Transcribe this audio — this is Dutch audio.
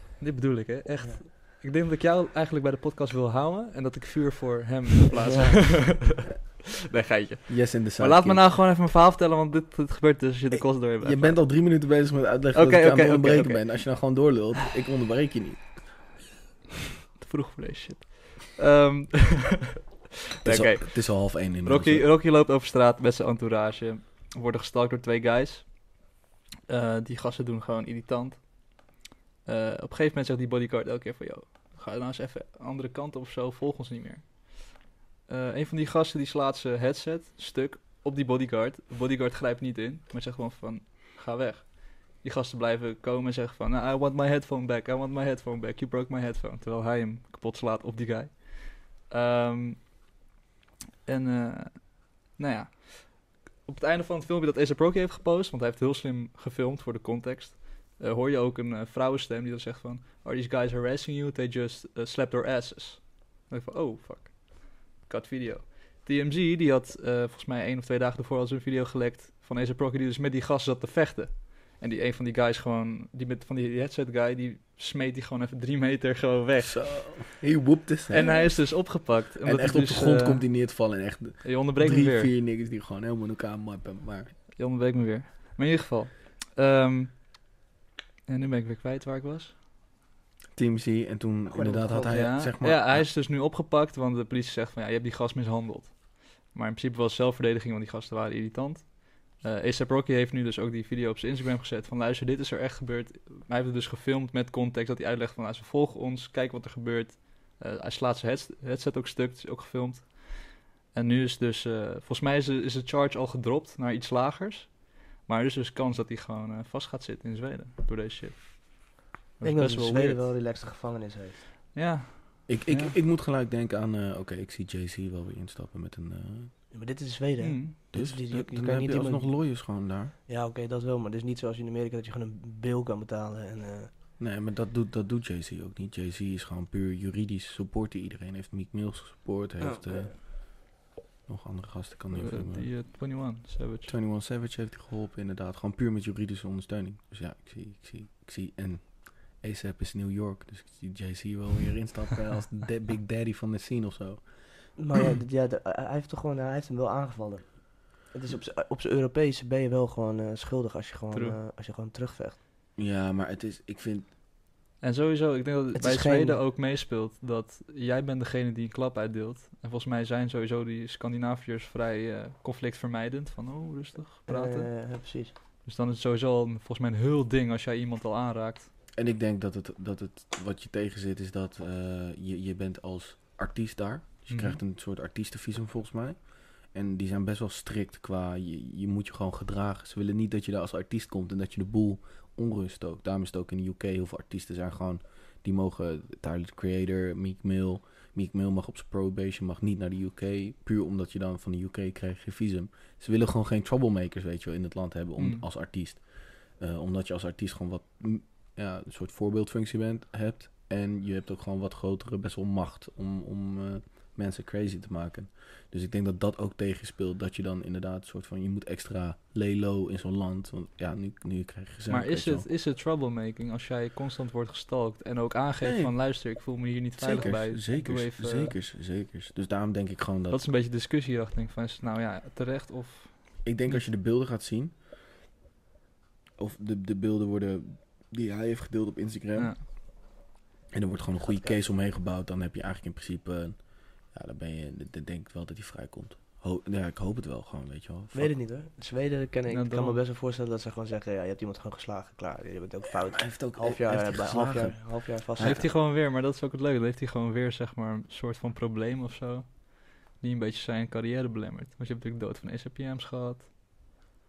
Dit bedoel ik, hè? Echt. Ja. Ik denk dat ik jou eigenlijk bij de podcast wil houden en dat ik vuur voor hem wil plaatsen. nee, geitje. Yes in the Maar laat me sidekick. nou gewoon even mijn verhaal vertellen, want dit, dit gebeurt dus als je de kost door hebt. Je bent al drie minuten bezig met uitleggen Oké, dat ik aan oké, het oké, onderbreken oké. ben. Als je nou gewoon doorlult, ik onderbreek je niet. te vroeg voor deze shit. Ehm, Het is, Oké. al, het is al half één in Rocky, Rocky loopt over straat met zijn entourage. Worden gestalkt door twee guys. Eh, die gasten doen gewoon irritant. Eh, op een gegeven moment zegt die bodyguard elke keer van... Yo, ga nou eens even andere kant op of zo, volg ons niet meer. Eh, een van die gasten die slaat zijn headset stuk op die bodyguard. De bodyguard grijpt niet in, maar zegt gewoon van... Ga weg. Die gasten blijven komen en zeggen van... "Nou, I want my headphone back, I want my headphone back. You broke my headphone. Terwijl hij hem kapot slaat op die guy. Ehm, en eh, nou ja, op het einde van het filmpje dat A$AP Rocky heeft gepost, want hij heeft heel slim gefilmd voor de context, eh, hoor je ook een eh, vrouwenstem die dan zegt van, are these guys harassing you? They just eh, slapped their asses. Dan denk ik van, oh fuck, cut video. TMZ die had eh, volgens mij één of twee dagen ervoor al zo'n video gelekt van A$AP Rocky die dus met die gast zat te vechten. En die een van die guys gewoon, die met van die headset guy, die smeet die gewoon even drie meter gewoon weg. Zo. Hij woept het. En hij is dus opgepakt. dus, En echt op de grond komt hij eh, neer te vallen. En echt eh, Je onderbreekt me drie, weer. vier niggers die gewoon helemaal in elkaar mappen. Maar Je onderbreekt me weer. Maar in ieder geval. ehm, en nu ben ik weer kwijt waar ik was. Team Z en toen inderdaad had hij ja. zeg maar... ja, hij is dus nu opgepakt, want de politie zegt van ja, je hebt die gast mishandeld. Maar in principe was het zelfverdediging, want die gasten waren irritant. Eh A$AP Rocky heeft nu dus ook die video op zijn Instagram gezet van luister, dit is er echt gebeurd. Hij heeft het dus gefilmd met context dat hij uitlegt van nou, ze volgen ons, kijk wat er gebeurt. Eh, hij slaat zijn heads- headset ook stuk, is ook gefilmd. En nu is dus, eh, volgens mij is de, is de charge al gedropt naar iets lagers. Maar er is dus kans dat hij gewoon eh, vast gaat zitten in Zweden door deze shit. Ik denk dat is best Zweden wel weird. wel een relaxte gevangenis heeft. Ja, Ik, ik, Ja. ik moet gelijk denken aan... eh, Oké, ik zie Jay-Z wel weer instappen met een... eh, Ja, maar dit is in Zweden. hè? Hmm. Dit dus is- je- je dan- kan dan niet heb je iemand- alsnog lawyers gewoon daar. Ja, oké, dat wel. Maar het is niet zoals in Amerika dat je gewoon een bil kan betalen. En, eh, Nee, maar dat doet, dat doet Jay-Z ook niet. Jay-Z is gewoon puur juridisch. Support die iedereen. Heeft Meek Mills gesupport. Heeft Oh, eh, nog andere gasten. Kan heel Oh, Eh, veel noemen. die eh, 21 Savage. 21 Savage heeft hij geholpen, inderdaad. Gewoon puur met juridische ondersteuning. Dus ja, ik zie, ik zie, ik zie. En ASAP is New York, dus ik zie Jay-Z wel weer instappen als de Big Daddy van de scene of zo. Maar ja, dit- ja, de- hij heeft toch gewoon, hij heeft hem wel aangevallen. Het is op z'n- op zijn Europese ben je wel gewoon eh, schuldig als je gewoon, True. eh, als je gewoon terugvecht. Ja, maar het is, ik vind, En sowieso, ik denk dat het, Het bij is geen- Zweden ook meespeelt dat jij bent degene die een klap uitdeelt. En volgens mij zijn sowieso die Scandinaviërs vrij eh, conflictvermijdend. Van oh, rustig, praten. Eh, ja, precies. Dus dan is het sowieso al een- volgens mij een heel ding als jij iemand al aanraakt. en ik denk dat het, dat het wat je tegen zit is dat eh, je, je bent als artiest daar. Dus je Mhm. krijgt een soort artiestenvisum volgens mij. En die zijn best wel strikt qua, je, je moet je gewoon gedragen. Ze willen niet dat je daar als artiest komt en dat je de boel onrust stookt. Daarom is het ook in de UK, heel veel artiesten zijn gewoon Die mogen Tyler the Creator, Meek Mill. Meek Mill mag op zijn probation, mag niet naar de UK. Puur omdat je dan van de UK krijgt geen visum. Ze willen gewoon geen troublemakers, weet je wel, in het land hebben om, Mm. als artiest. Eh, omdat je als artiest gewoon wat, mm, ja, een soort voorbeeldfunctie bent, hebt. En je hebt ook gewoon wat grotere, best wel macht om, om eh, mensen crazy te maken. Dus ik denk dat dat ook tegenspeelt. Dat je dan inderdaad een soort van, je moet extra lay low in zo'n land. Want ja, nu, nu krijg je gezeik, maar weet is je wel. het, is het troublemaking als jij constant wordt gestalkt en ook aangeeft Nee. van luister, ik voel me hier niet veilig Zeker, bij. zeker, Doe even, eh, zeker, zeker. Dus daarom denk ik gewoon dat... Dat is een beetje discussie hierachter. denk ik Van is het nou ja, terecht of... Ik denk als je de beelden gaat zien... Of de, de beelden worden die hij heeft gedeeld op Instagram... Ja. En er wordt gewoon een goede Gaat kijken. case omheen gebouwd... Dan heb je eigenlijk in principe... eh, Ja, dan ben je... Dan denk ik wel dat hij vrijkomt. Ho ja, ik hoop het wel gewoon, weet je wel. Weet het niet hoor. Zweden ken ik, ik Ja, kan me daarom. best wel voorstellen dat ze gewoon zeggen, ja, je hebt iemand gewoon geslagen, klaar. Je bent ook Maar fout. Hij heeft ook Half jaar, heeft hij eh, bij- half jaar, geslagen. half jaar vast. Dan heeft hij gewoon weer, maar dat is ook het leuke. Dan heeft hij gewoon weer, zeg maar, een soort van probleem of zo. Die een beetje zijn carrière belemmert. Want je hebt natuurlijk dood van SAPM's gehad.